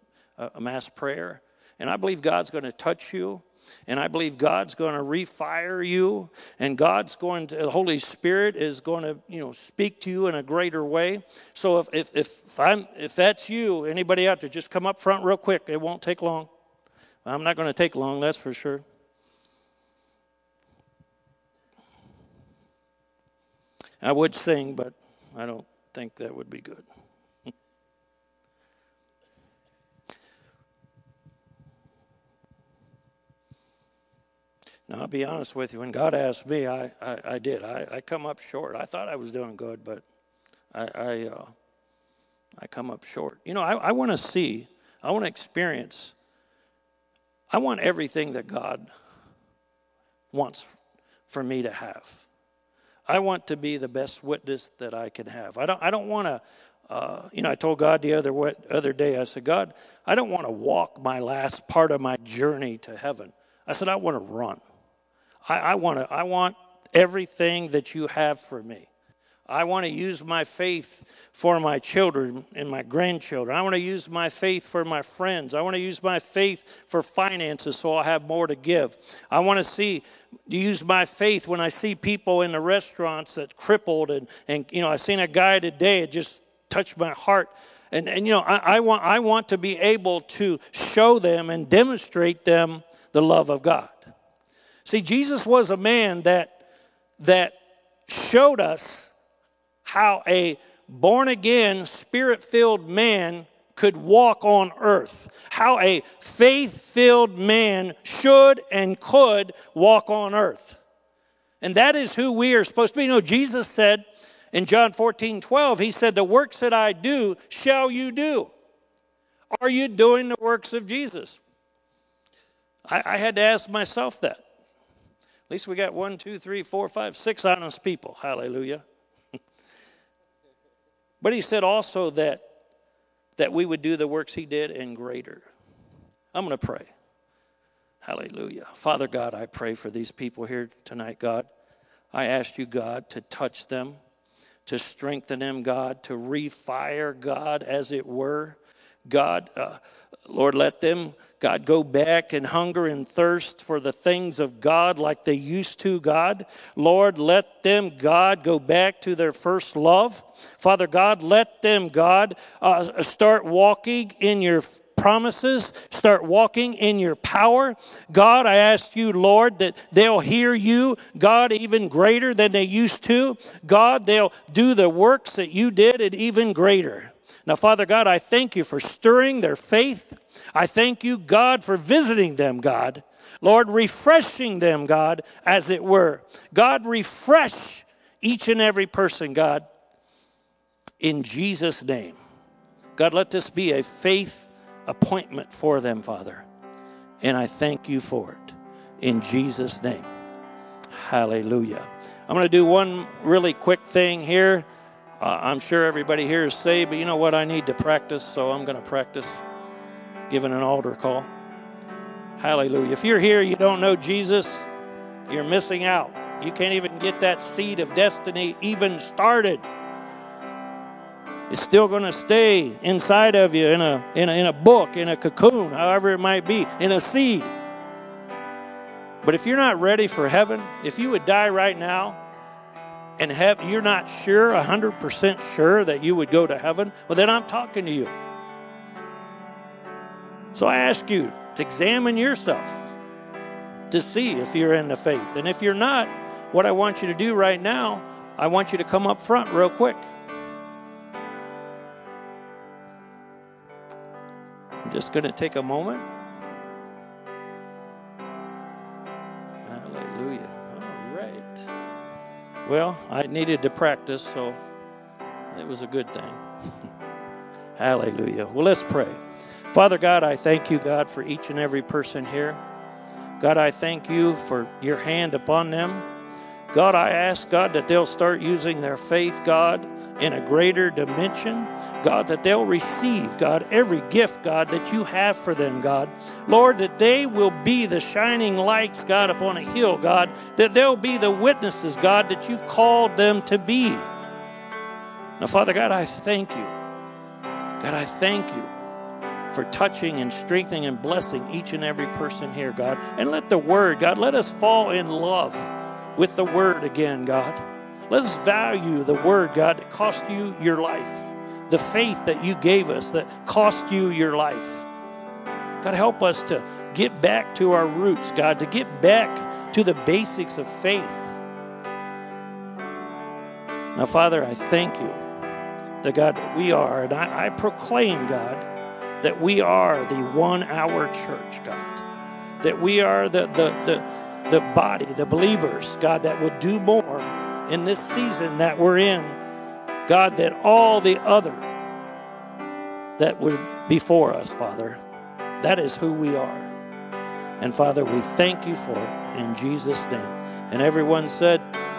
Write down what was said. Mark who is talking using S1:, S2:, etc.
S1: a mass prayer, and I believe God's going to touch you. And I believe God's going to refire you, and God's going to, the Holy Spirit is going to, you know, speak to you in a greater way. So if, if, if, I'm, if that's you, anybody out there, just come up front real quick. It won't take long. I'm not going to take long, that's for sure. I would sing, but I don't think that would be good. Now, I'll be honest with you. When God asked me, I, I, I did. I, I come up short. I thought I was doing good, but I, I, uh, I come up short. You know, I, I want to see, I want to experience, I want everything that God wants for me to have. I want to be the best witness that I can have. I don't, I don't want to, uh, you know, I told God the other, other day, I said, God, I don't want to walk my last part of my journey to heaven. I said, I want to run. I, I, want to, I want everything that you have for me. I want to use my faith for my children and my grandchildren. I want to use my faith for my friends. I want to use my faith for finances so I'll have more to give. I want to see use my faith when I see people in the restaurants that crippled and, and you know, I seen a guy today, it just touched my heart. And, and you know, I, I, want, I want to be able to show them and demonstrate them the love of God. See, Jesus was a man that, that showed us how a born again, spirit filled man could walk on earth, how a faith filled man should and could walk on earth. And that is who we are supposed to be. You know, Jesus said in John 14 12, He said, The works that I do shall you do. Are you doing the works of Jesus? I, I had to ask myself that. At least we got one, two, three, four, five, six honest people. Hallelujah. But he said also that, that we would do the works he did and greater. I'm going to pray. Hallelujah. Father God, I pray for these people here tonight, God. I ask you, God, to touch them, to strengthen them, God, to refire, God, as it were. God, uh, Lord, let them, God, go back and hunger and thirst for the things of God like they used to, God. Lord, let them, God, go back to their first love. Father God, let them, God, uh, start walking in your promises, start walking in your power. God, I ask you, Lord, that they'll hear you, God, even greater than they used to. God, they'll do the works that you did and even greater. Now, Father God, I thank you for stirring their faith. I thank you, God, for visiting them, God. Lord, refreshing them, God, as it were. God, refresh each and every person, God, in Jesus' name. God, let this be a faith appointment for them, Father. And I thank you for it in Jesus' name. Hallelujah. I'm going to do one really quick thing here. Uh, I'm sure everybody here is saved, but you know what? I need to practice, so I'm going to practice giving an altar call. Hallelujah. If you're here, you don't know Jesus, you're missing out. You can't even get that seed of destiny even started. It's still going to stay inside of you in a, in, a, in a book, in a cocoon, however it might be, in a seed. But if you're not ready for heaven, if you would die right now, and have, you're not sure, 100% sure that you would go to heaven, well, then I'm talking to you. So I ask you to examine yourself to see if you're in the faith. And if you're not, what I want you to do right now, I want you to come up front real quick. I'm just going to take a moment. Well, I needed to practice, so it was a good thing. Hallelujah. Well, let's pray. Father God, I thank you, God, for each and every person here. God, I thank you for your hand upon them. God, I ask, God, that they'll start using their faith, God, in a greater dimension. God, that they'll receive, God, every gift, God, that you have for them, God. Lord, that they will be the shining lights, God, upon a hill, God, that they'll be the witnesses, God, that you've called them to be. Now, Father God, I thank you. God, I thank you for touching and strengthening and blessing each and every person here, God. And let the word, God, let us fall in love with the word again, God. Let us value the word, God, that cost you your life, the faith that you gave us that cost you your life. God, help us to get back to our roots, God, to get back to the basics of faith. Now, Father, I thank you that, God, we are, and I, I proclaim, God, that we are the one hour church, God. That we are the, the, the, the body, the believers, God, that would do more in this season that we're in. God, that all the other that were before us, Father, that is who we are. And Father, we thank you for it in Jesus' name. And everyone said,